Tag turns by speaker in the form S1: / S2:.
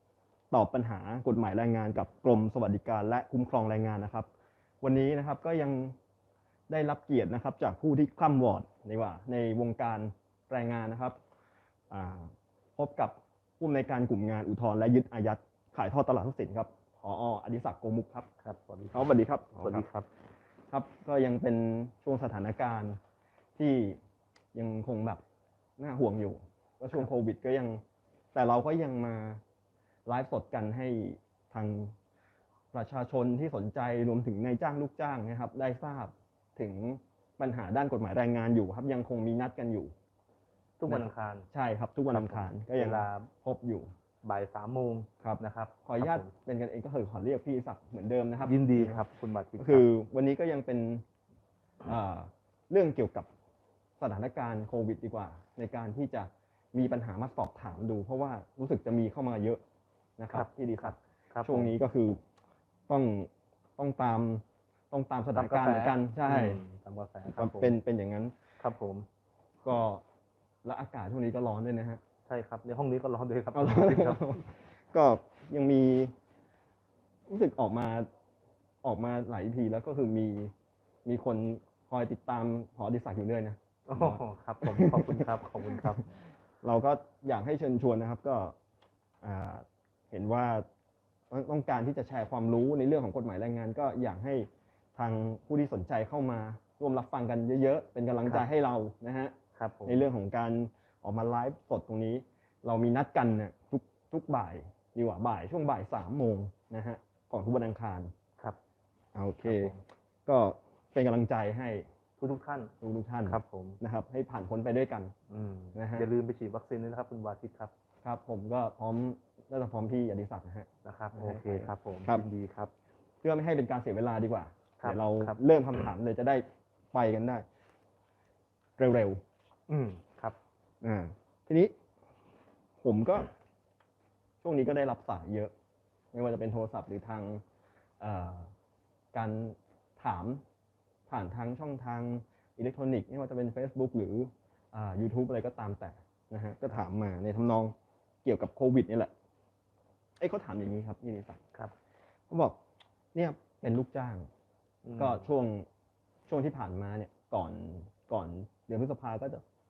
S1: ตอบปัญหากฎหมายแรงงานกับกรมสวัสดิการและคุ้มครองแรงงานนะครับ วันนี้นะครับก็ยังได้รับเกียรตินะครับ จากผู้ที่คล่ำวอร์ดในว่า ในวงการแรงงานนะครับพบกับผู้อำนการกลุ่มงานอุทธรณ์และยึดอายัดขายทอดตลาดทรัพย์สินครับ ผออดิศักดิ์โกมุกครับ
S2: ครับสวัสดี
S1: ครับสวัสดีครับ
S2: สวัสดีครับ
S1: ครับ ก็ยังเป็นช่วงสถานการณ์ที่ยังคงแบบน่าห่วงอยู่ก็ช่วงโควิดก็ยัง แต่เราก็ยังมาไลฟ์สดกันให้ทางประชาชนที่สนใจรวมถึงนายจ้างลูกจ้างนะครับ ได้ทราบถึงปัญหาด้านกฎหมายแรงงานอยู่ครับ ยังคงมีนัดกันอยู่
S2: ทุกวันอังคาร
S1: ใช่ครับ ทุกวันอังคารก็ยัง
S2: เวลา
S1: พบอยู่
S2: บ่ายสามโมง
S1: ครับ
S2: นะครับ
S1: ขออนุญาต
S2: ครับผม
S1: เป็นกันเองก็คือขอเรียกพี่ศักดิ์เหมือนเดิมนะครับ
S2: ยินดีครับคุณบาทิต
S1: ก็คือวันนี้ก็ยังเป็นอ่าเรื่องเกี่ยวกับสถานการณ์โควิดดีกว่า ในการที่จะมีปัญหามาสอบถามดู เพราะว่ารู้สึกจะมีเข้ามาเยอะนะครับที่ดีครับ
S2: ครับ
S1: ช่วงนี้ก็คือต้องต้องตามต้องตามสถานการณ์เหมือนกันใช่
S2: อืมตามกระแสค
S1: ค
S2: รั
S1: รั
S2: บบผม
S1: เป็นเป็นอย่างนั้น
S2: ครับผม
S1: ก็และอากาศช่วงนี้ก็ร้อนด้วยนะฮะ
S2: ใช่ครับ ในห้องนี้ก็ร้อนด้วยครับ
S1: ก็ร้อน
S2: ครับ
S1: ก็ยังมีรู้สึกออกมาออกมาหลายทีแล้วก็คือมีมีคนคอยติดตามหอดิศักดิ์อยู่เรื่อยนะ
S2: โอ้โหครับผมขอบคุณครับขอบคุณครับ
S1: เราก็อยากให้เชิญชวนนะครับ ก็อ่าเห็นว่าต้องต้องการที่จะแชร์ความรู้ในเรื่องของกฎหมายแรงงาน ก็อยากให้ทางผู้ที่สนใจเข้ามาร่วมรับฟังกันเยอะๆ เป็นกำลังใจ
S2: ครับ
S1: ให้เรานะฮะ
S2: ครับผม
S1: ในเรื่องของการ ออกมาไลฟ์สดตรงนี้ เรามีนัดกันเนี่ยทุกทุกบ่ายดีกว่าบ่ายช่วงบ่ายสามโมงนะฮะก่อนทุกวันอังคาร
S2: ครับ
S1: อ่าโอเค
S2: ครับผม
S1: ก็เป็นกำลังใจให้
S2: ทุกทุกๆท่าน
S1: ทุกทุกๆท่าน
S2: ครับผม
S1: นะครับ ให้ผ่านพ้นไปด้วยกัน
S2: อืม
S1: นะฮะ
S2: อย่าลืมไปฉีดวัคซีนด้วยนะครับคุณวาทิตครับ
S1: ครับผมก็พร้อมน่าจะพร้อมพี่อดิศักดิ์นะฮะ
S2: นะครับ
S1: นะฮะ
S2: โอเคครับผม
S1: ครับ
S2: ยินดีครับ
S1: เพื่อไม่ให้เป็นการเสียเวลาดีกว่า
S2: ครับ
S1: เดี๋ยวเรา
S2: ครับ
S1: เริ่มคำถามเลยจะได้ไปกันได้ เร็ว
S2: อืมครับ
S1: ๆ อ่าทีนี้ ผมก็ ช่วงนี้ก็ได้รับสายเยอะ ไม่ว่าจะเป็นโทรศัพท์หรือทางเอ่อการถามผ่านทางช่องทางอิเล็กทรอนิกส์ไม่ว่าจะเป็น Facebook หรืออ่า YouTube อะไรก็ตามแต่นะฮะก็ถามมาในทำนองเกี่ยวกับโควิดนี่แหละเอ้ยเขาถามอย่างนี้ครับพี่นิสัก
S2: ครับ
S1: เขาบอกเนี่ยเป็นลูกจ้าง
S2: อืม
S1: ก็ช่วงช่วงที่ผ่านมาเนี่ย ก่อนก่อนเดือนพฤษภาก็จะอ่า